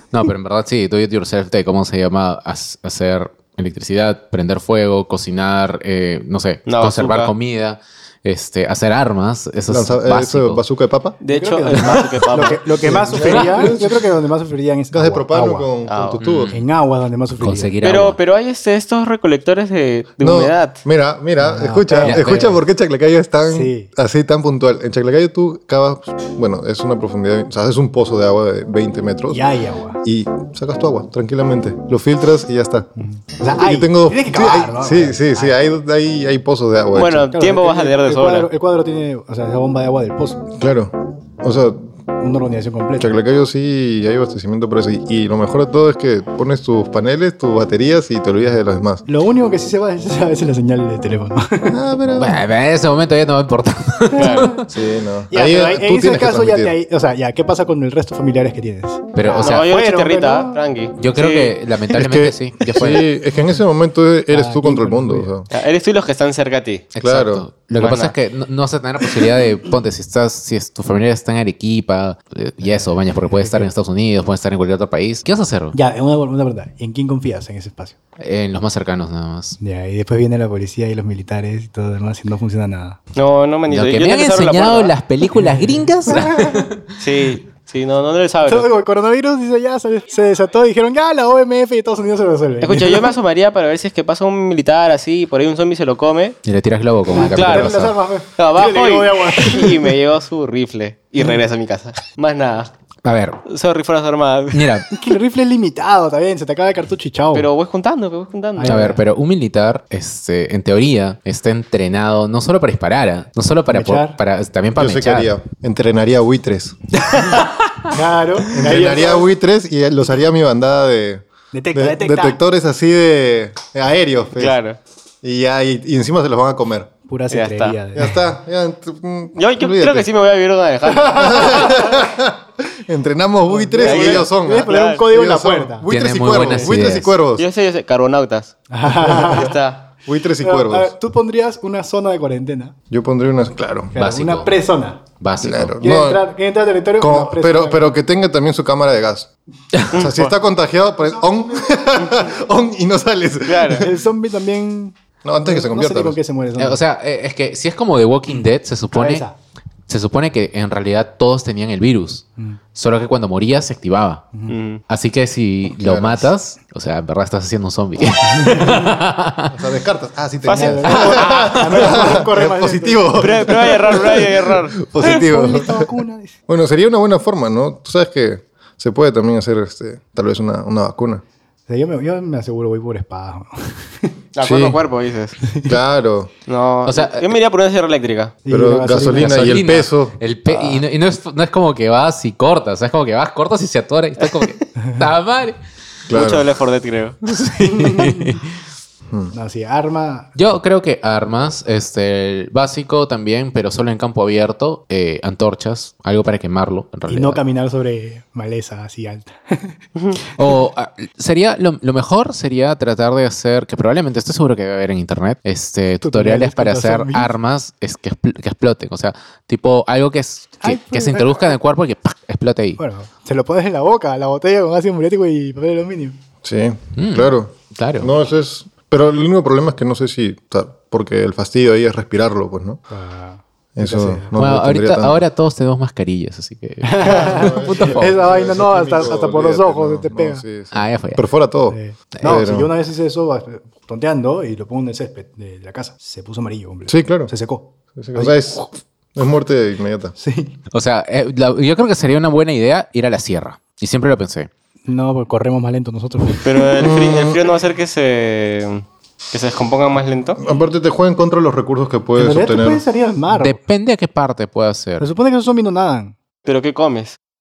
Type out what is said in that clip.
No, pero en verdad sí, do it yourself de cómo se llama Haz- hacer electricidad, prender fuego, cocinar, eh, no sé, Una conservar bazooka. comida, este, hacer armas, eso Lanza- es eh, eso, básico. bazooka de papa. De Yo creo hecho, que es más que Lo papa. que, lo que más sufriría, yo creo que donde más sufrirían es Gas de agua, propano agua. con, con Ah, tus tubos. En agua donde más sufriría. Conseguir Pero, agua. pero hay este, estos recolectores de, de humedad. Mira, mira, Ah, escucha, pero- escucha pero- por qué Chaclacayo es tan Sí. así tan puntual. En Chaclacayo tú cavas, bueno, es una profundidad, o sea, es un pozo de agua de 20 metros Y hay agua. y sacas tu agua tranquilamente, lo filtras y ya está. O sea, hay. Yo tengo Mm. Tienes que sí, cavar, hay- ¿no? sí, sí, sí, hay, hay, hay pozos de agua. de Bueno, hecho. Claro, tiempo el- vas a leer de el sobra. cuadro- el cuadro tiene, o sea, la bomba de agua del pozo. claro. O sea, una organización completa. Chaclacayo sí hay abastecimiento por eso. Y, y lo mejor de todo es que pones tus paneles, tus baterías y te olvidas de los demás. Lo único que sí se va es a veces la señal de teléfono. Ah, pero. Bueno, en ese momento ya no me importa. Sí, no. Ya, Ahí pero tú en ese tienes que caso ya te transmitir. O sea, ya, ¿qué pasa con el resto de familiares que tienes? Pero, o sea, no, yo le eché fueron, tierrita, pero- tranqui. yo creo Sí. que lamentablemente sí. Ya fue. Sí, es que en ese momento e-, eres Ah, tú contra el aquí, mundo. bueno, o sea. Ah, Eres tú y los que están cerca a ti. Exacto. Claro. Lo que Bueno. pasa es que no, no vas a tener la posibilidad de, ponte, si estás, si es- tu familia está en Arequipa, eh, y eso, bañas, porque puede estar en Estados Unidos, puede estar en cualquier otro país. ¿Qué vas a hacer? Ya, una, una verdad. ¿En quién confías en ese espacio? En los más cercanos nada más. Ya, y después viene la policía y los militares y todo lo demás y no funciona nada. No, no me ni Lo que yo me no han les abro la enseñado puerta. las películas gringas. Sí, sí, no, no les abro. Entonces, con el coronavirus dice, ya, se, se desató y dijeron, ya, la OMF y Estados Unidos se resuelve. Escucha, yo me asomaría para ver si es que pasa un militar así y por ahí un zombie se lo come. y le tiras globo como en el Claro. capítulo Las pasado. armas, pues. Lo Abajo Abajo y, y me llevo su rifle Mm. y regreso a mi casa. Más nada. A ver, Sorry, Fuerzas Armadas. mira, Que el rifle es limitado también, se te acaba el cartucho y chao. Pero voy juntando, voy juntando. A ver, pero un militar, este, en teoría, está entrenado no solo para disparar, ah, no solo para, Mechar. po- para también para Yo sé qué mechar. haría. Entrenaría buitres. claro, ahí Entrenaría buitres y los haría mi bandada de. Detecta, de- detecta. Detectores así de. de aéreos. pues. Claro. Y, ya, y, y encima se los van a comer. pura Ya cetrería. Ya está. ya, ent- mm, Yo, yo olvídate. creo que sí me voy a vivir a Don Alejandro. Entrenamos buitres y Ahí- ellos son. Debes ah. poner un Claro, código en la Ellos son puerta. Buitres Tiene y muy cuervos. buenas Buitres y ideas. cuervos. Yo sé, yo sé, carbonautas. Ah. Ahí está. Buitres y Pero, a ver, cuervos. Tú pondrías una zona de cuarentena. Yo pondría unas. Claro. Claro, Básico. Una pre-zona. Básico. Claro. ¿Quieres No, entrar, quieres entrar al territorio? Como- Una pre-zona. pero, pero que tenga también su cámara de gas. O sea, si está contagiado, pues on, on y no sales. Claro. El zombie también. No, antes que se No sé convierta. ni con qué pues. se muere. el Eh, zombie. O sea, eh, es que si es como The Walking Dead, se supone, esa. se supone que en realidad todos tenían el virus. Solo que cuando morías se activaba. Mm. Así que si lo matas, o sea, en verdad estás haciendo un zombie. O sea, descartas. Ah, sí, Fácil. tenía. Ah, Corre más lento. Positivo. Prueba prueba y error, prueba y error. Positivo. Ponle esta vacuna, dice. Bueno, sería una buena forma, ¿no? Tú sabes que se puede también hacer este, tal vez una, una vacuna. O sea, yo, me, yo me aseguro, voy por espada. La Sí. cuerpo a cuerpo, dices. Claro. No, O sea, yo me iría por una sierra eléctrica. Y Pero la gasolina. y el peso. el pe- Y, no, y no es, no es como que vas y cortas, o sea, es como que vas, cortas y se atora. Y estás como que. ¡Ta madre! Claro. Mucho de Left 4 Dead, creo. No, sí, arma. Yo creo que armas, este, el básico también, pero solo en campo abierto, eh, antorchas, algo para quemarlo, en Y realidad. no caminar sobre maleza así alta. o ah, sería lo, lo mejor sería tratar de hacer, que probablemente estoy seguro que va a haber en internet, este, Tutoriales tutoriales para contra hacer zombies. armas es que, expl- que exploten, o sea, tipo algo que, es- que, Ay, que pero- se introduzca en el cuerpo y que ¡pac! explote ahí. Bueno, se lo pones en la boca, la botella con ácido muriático y papel de aluminio. Sí, Mm. claro. Claro. No, eso es. Pero el único problema es que no sé si. o sea, porque el fastidio ahí es respirarlo, pues, ¿no? Eso Entonces, no Bueno, lo tendría ahorita, tanto. ahora todos tenemos mascarillas, así que... Puta Sí, favor. Esa vaina no, químico, hasta, hasta por los olvídate, ojos no, te no, pega. sí, sí. Ah, ya fue. ya. Perfora todo. Eh, No, Pero- si yo una vez hice eso eh, tonteando y lo pongo en el césped de la casa. Se puso amarillo, completo. Sí, claro. Se secó. O sea, es, es muerte inmediata. Sí. O sea, eh, la- yo creo que sería una buena idea ir a la sierra. Y siempre lo pensé. No, porque corremos más lento nosotros. Pero el frío, el frío no va a hacer que se, que se descompongan más lento. Aparte, te juegan contra los recursos que En puedes realidad tú obtener. puedes salir al mar. Depende a qué parte pueda ser. Se supone que esos zombies no nadan. ¿Pero qué comes?